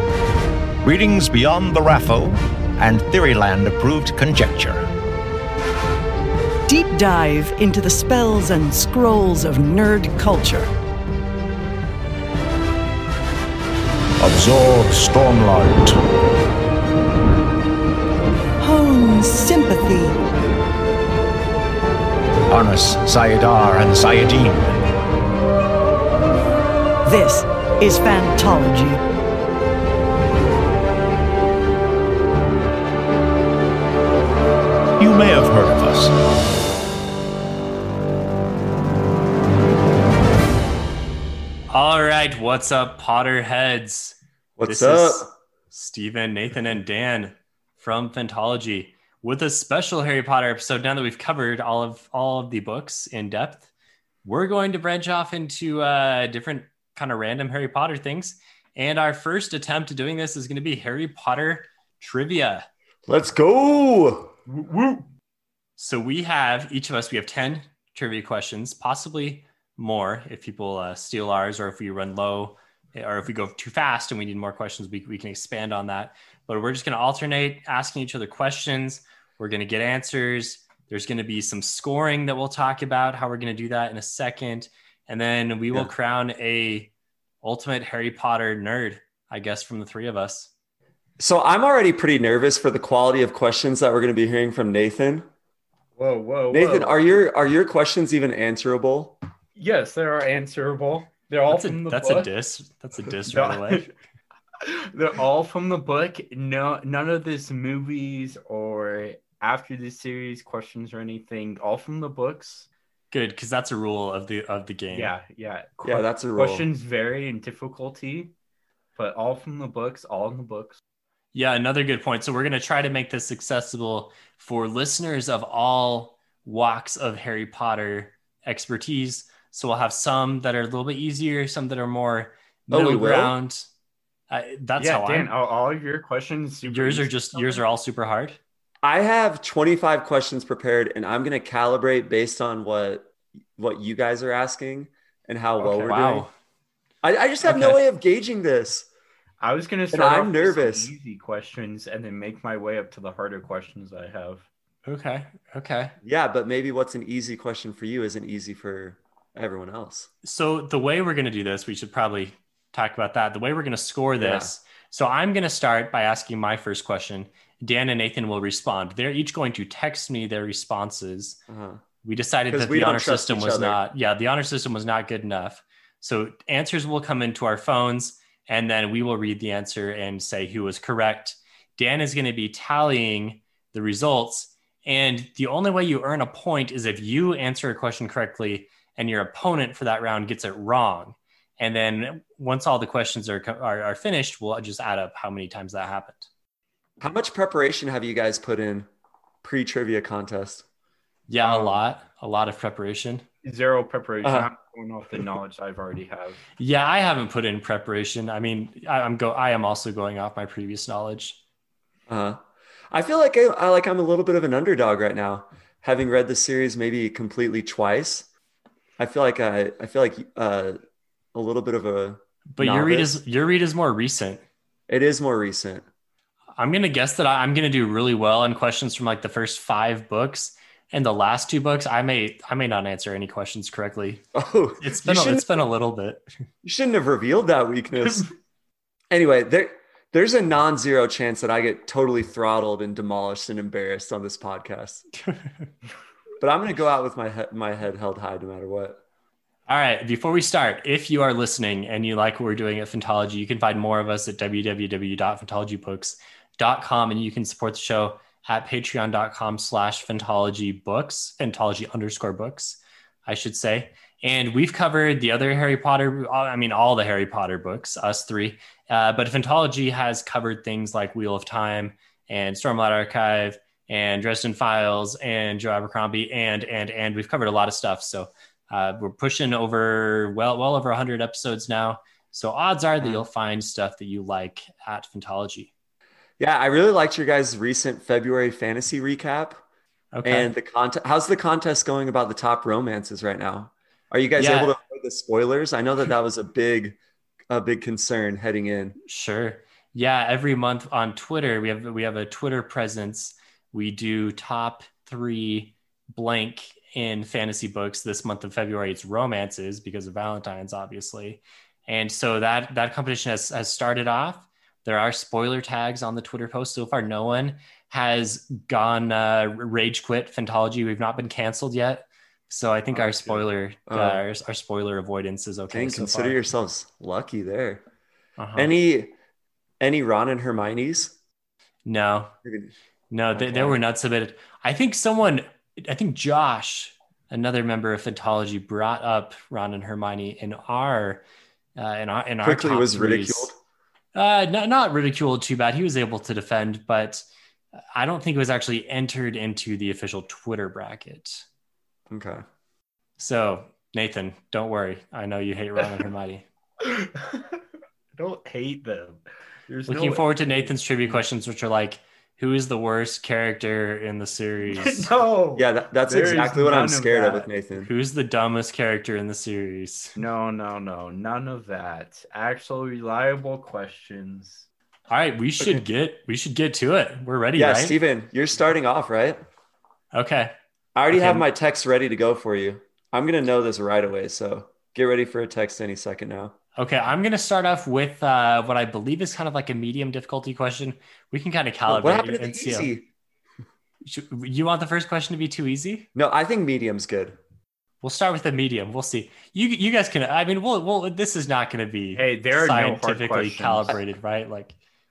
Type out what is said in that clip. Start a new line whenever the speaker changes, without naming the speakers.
readings beyond the Raffo and Theoryland approved conjecture.
Deep dive into the spells and scrolls of nerd culture.
Absorb Stormlight.
Hone Oh, sympathy.
Harness Sayadar and Sayadin.
This is Fantology.
You may have heard of us.
All right, what's up, Potterheads?
What's
This
up?
is Steven, Nathan, and Dan from Phantology with a special Harry Potter episode. Now that we've covered all of all of the books in depth, we're going to branch off into uh, different kind of random Harry Potter things. And our first attempt at doing this is going to be Harry Potter trivia.
Let's go.
So we have each of us. We have ten trivia questions, possibly more if people uh, steal ours, or if we run low, eh, or if we go too fast and we need more questions, we we can expand on that. But we're just going to alternate asking each other questions. We're going to get answers. There's going to be some scoring that we'll talk about how we're going to do that in a second, and then we will
Yeah.
crown a ultimate Harry Potter nerd, I guess, from the three of us.
So I'm already pretty nervous for the quality of questions that we're going to be hearing from Nathan.
Whoa, whoa,
Oh,
whoa.
Nathan, are your are your questions even answerable?
yes, they are answerable. They're all
That's
from
a
the
that's a
book.
diss. That's a diss
No.
right away.
They're all from the book. No, none of this movies or after the series questions or anything. All from the books.
Good, because that's a rule of the of the game.
Yeah, yeah.
Yeah,
Que-
that's a rule.
questions vary in difficulty, but all from the books. All in the books.
Yeah, another good point. So we're going to try to make this accessible for listeners of all walks of Harry Potter expertise. So we'll have some that are a little bit easier, some that are more
Oh, we
middle
will?
ground. Uh, that's
yeah,
how
Dan.
I'm.
All, all of your questions. super
Yours are
easy.
just yours are all super hard.
I have 25 questions prepared, and I'm going to calibrate based on what what you guys are asking and how well
Okay.
we're doing.
Wow.
I, I just have no
Okay.
way of gauging this.
I was gonna
And
start.
I'm
off with some
nervous.
Easy questions, and then make my way up to the harder questions I have.
Okay. Okay.
Yeah, but maybe what's an easy question for you isn't easy for everyone else.
So the way we're going to do this, we should probably talk about that. The way we're going to score this. So I'm going to start by asking my first question. Dan and Nathan will respond. They're each going to text me their responses.
Uh-huh.
We decided
'Cause
that
we
the
don't
honor
trust
system
each
was
other.
not. Yeah, the honor system was not good enough. So answers will come into our phones, and then we will read the answer and say who was correct. Dan is going to be tallying the results, and the only way you earn a point is if you answer a question correctly and your opponent for that round gets it wrong. And then once all the questions are co- are, are finished, we'll just add up how many times that happened.
How much preparation have you guys put in pre trivia contest?
Yeah, a
Um,
lot, a lot of preparation.
Zero preparation.
Uh-huh.
I'm going off the knowledge I've already have.
Yeah, I haven't put in preparation. I mean, I, I'm go. I am also going off my previous knowledge.
Uh, I feel like I, I like I'm a little bit of an underdog right now, having read the series maybe completely twice. I feel like I I feel like uh, a little bit of a
But your read
Novice.
is your read is more recent.
it is more recent.
I'm gonna guess that I, I'm gonna do really well in questions from like the first five books and the last two books. I may I may not answer any questions correctly.
Oh,
It's been
you
a,
shouldn't,
it's been a little bit.
you shouldn't have revealed that weakness. anyway, there there's a non-zero chance that I get totally throttled and demolished and embarrassed on this podcast. But I'm gonna go out with my he- my head held high no matter what.
All right, before we start, if you are listening and you like what we're doing at Phantology, you can find more of us at www.phantologybooks.com and you can support the show at patreon.com slash phantology books, phantology underscore books, I should say. And we've covered the other Harry Potter, I mean, all the Harry Potter books, us three. Uh, but Phantology has covered things like Wheel of Time and Stormlight Archive and Dresden Files and Joe Abercrombie and, and, and we've covered a lot of stuff. So uh, we're pushing over well, well over 100 episodes now. So odds are that you'll find stuff that you like at Phantology.
Yeah, I really liked your guys' recent February fantasy recap.
Okay.
And the contest, how's the contest going about the top romances right now? Are you guys
Yeah.
able to avoid the spoilers? I know that that was a big a big concern heading in.
Sure. Yeah, every month on Twitter, we have we have a Twitter presence. We do top 3 blank in fantasy books this month of February. It's romances because of Valentine's obviously. And so that that competition has has started off. There are spoiler tags on the Twitter post so far. No one has gone uh, rage quit Fantology. We've not been canceled yet. So I think
Oh,
our
good.
spoiler uh,
Oh.
our, our spoiler avoidance is okay.
Dang,
so
consider
far.
yourselves lucky there.
Uh-huh.
Any any Ron and Hermione's?
no, No, they, they
Okay.
were not submitted. I think someone, I think Josh, another member of Phantology, brought up Ron and Hermione in our, uh, in our, in our
Quickly
top
was
threes.
ridiculed.
Uh, not, not ridiculed too bad. He was able to defend, but I don't think it was actually entered into the official Twitter bracket.
Okay.
So Nathan, don't worry. I know you hate Ron and Hermione.
I don't hate them. There's
Looking
no-
forward to Nathan's trivia questions, which are like, who is the worst character in the series?
no.
Yeah, that, that's
There is
exactly what
none
I'm
of
scared of,
that.
with Nathan.
Who's the dumbest character in the series?
No, no, no, none of that. Actual reliable questions.
All right, we should get we should get to it. We're ready,
Yeah,
right?
Steven, you're starting off, right?
Okay.
I already
Okay.
have my text ready to go for you. I'm gonna know this right away, so get ready for a text any second now.
Okay, I'm going to start off with uh, what I believe is kind of like a medium difficulty question. We can kind of calibrate
what happened
it
to the
and see how-
easy?
Should- You want the first question to be too easy?
No, I think medium's good.
We'll start with the medium. We'll see. You you guys can I mean, we'll we'll this is not going to be
Hey, there are no hard
scientifically
questions.
calibrated, right? Like